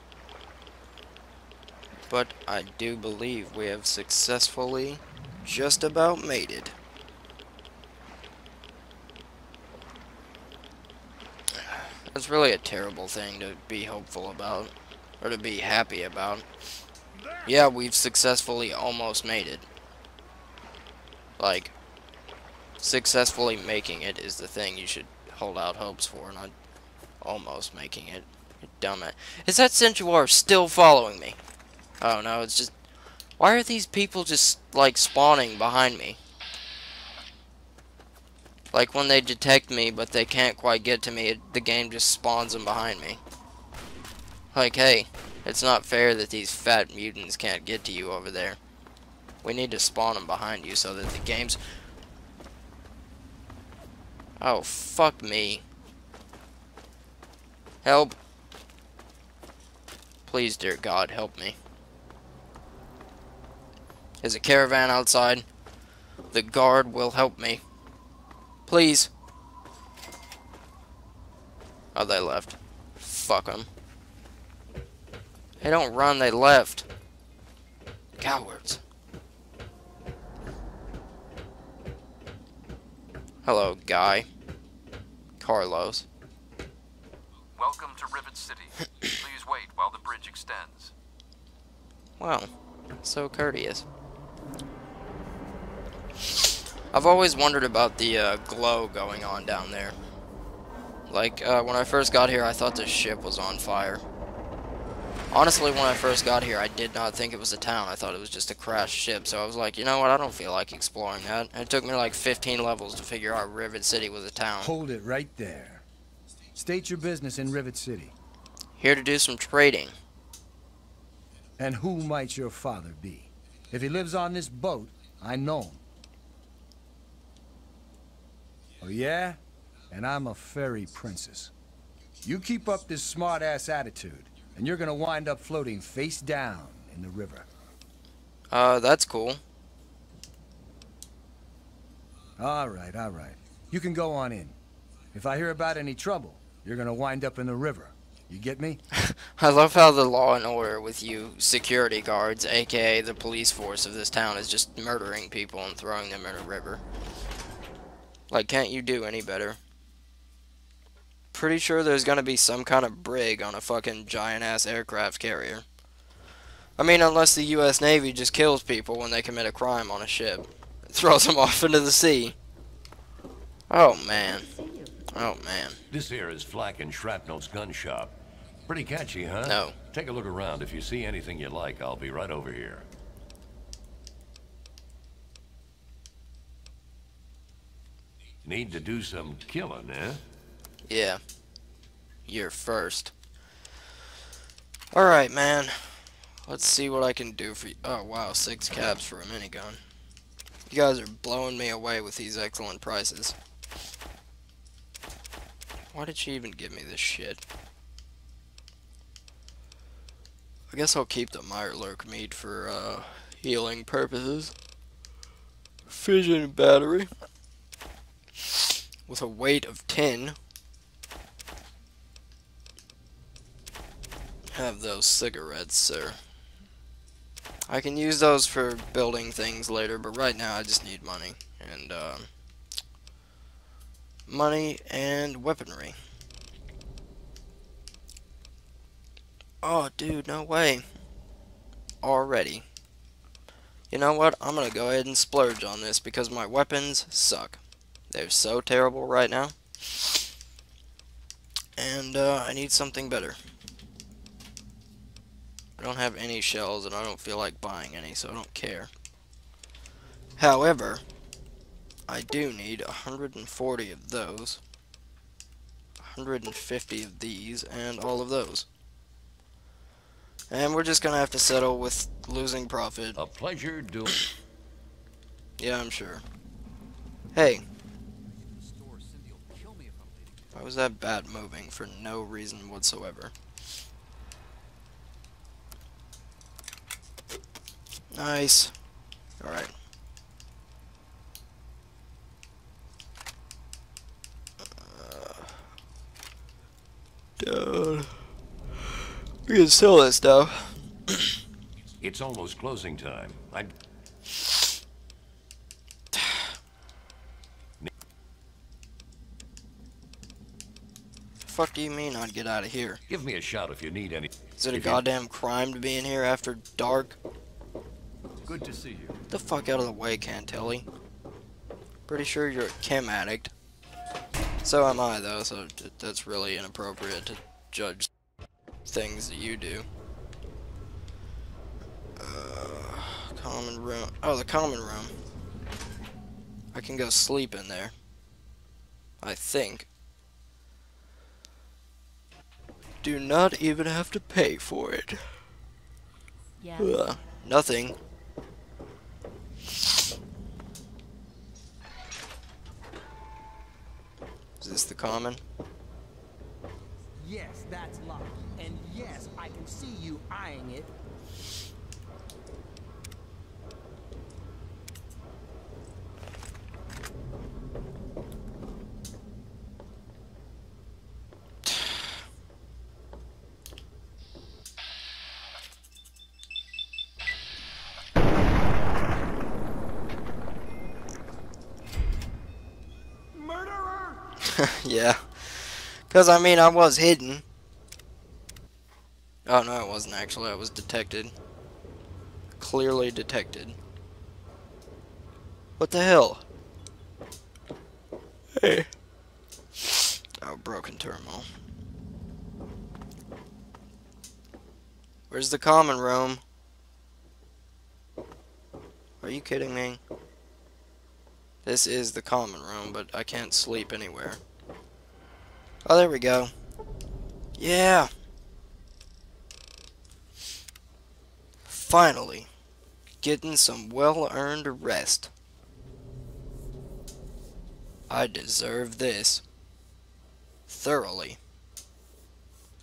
But I do believe we have successfully just about made it. That's really a terrible thing to be hopeful about, or to be happy about. Yeah, we've successfully almost made it. Like, successfully making it is the thing you should hold out hopes for, not almost making it. You dumbass. Is that Centaur still following me? Oh no, it's just why are these people just, like, spawning behind me? Like, when they detect me, but they can't quite get to me, it, the game just spawns them behind me. Like, hey, it's not fair that these fat mutants can't get to you over there. We need to spawn them behind you so that the game's... Oh, fuck me. Help. Please, dear God, help me. There's a caravan outside. The guard will help me. Please. Oh, they left. Fuck them. They don't run, they left. Cowards. Hello, guy. Carlos. Welcome to Rivet City. Please wait while the bridge extends. Wow. So courteous. I've always wondered about the uh, glow going on down there. Like, uh, when I first got here, I thought the ship was on fire. Honestly, when I first got here, I did not think it was a town. I thought it was just a crashed ship. So I was like, you know what? I don't feel like exploring that. And it took me like 15 levels to figure out Rivet City was a town. Hold it right there. State your business in Rivet City. Here to do some trading. And who might your father be? If he lives on this boat, I know him. Oh yeah? And I'm a fairy princess. You keep up this smart-ass attitude, and you're gonna wind up floating face down in the river. Uh, that's cool. All right, all right. You can go on in. If I hear about any trouble, you're gonna wind up in the river. You get me? I love how the law and order with you security guards, aka the police force of this town, is just murdering people and throwing them in a river. Like, can't you do any better? Pretty sure there's gonna be some kind of brig on a fucking giant ass aircraft carrier. I mean, unless the U.S. Navy just kills people when they commit a crime on a ship, throws them off into the sea. Oh man. Oh man. This here is Flak and Shrapnel's gun shop. Pretty catchy, huh? No. Take a look around. If you see anything you like, I'll be right over here. Need to do some killing, eh? Yeah. You're first. Alright, man. Let's see what I can do for you. Oh, wow. Six caps for a minigun. You guys are blowing me away with these excellent prices. Why did she even give me this shit? I guess I'll keep the Mirelurk meat for uh, healing purposes. Fission battery. With a weight of 10. Have those cigarettes, sir. I can use those for building things later, but right now I just need money. And, um, money and weaponry. Oh, dude, no way. Already. You know what? I'm gonna go ahead and splurge on this because my weapons suck. They're so terrible right now. And, uh, I need something better. I don't have any shells and I don't feel like buying any, so I don't care. However, I do need 140 of those, 150 of these, and all of those. And we're just gonna have to settle with losing profit. A pleasure doing. Yeah, I'm sure. Hey. Why was that bat moving for no reason whatsoever? Nice. Alright. Uh, dude. We can sell this stuff. It's almost closing time. I. fuck do you mean I'd get out of here? Give me a shout if you need any. Is it a If you- goddamn crime to be in here after dark? Good to see you. Get the fuck out of the way, Cantelli. Pretty sure you're a chem addict. So am I, though, so that's really inappropriate to judge things that you do. Uh, common room. Oh, the common room. I can go sleep in there. I think. Do not even have to pay for it. Yeah. Ugh, nothing. Is this the common? Yes, that's locked. And yes, I can see you eyeing it. yeah. Because, I mean, I was hidden. Oh, no, it wasn't actually. I was detected. Clearly detected. What the hell? Hey. Oh, broken terminal. Where's the common room? Are you kidding me? This is the common room, but I can't sleep anywhere. Oh, there we go. Yeah. Finally, getting some well-earned rest. I deserve this. Thoroughly.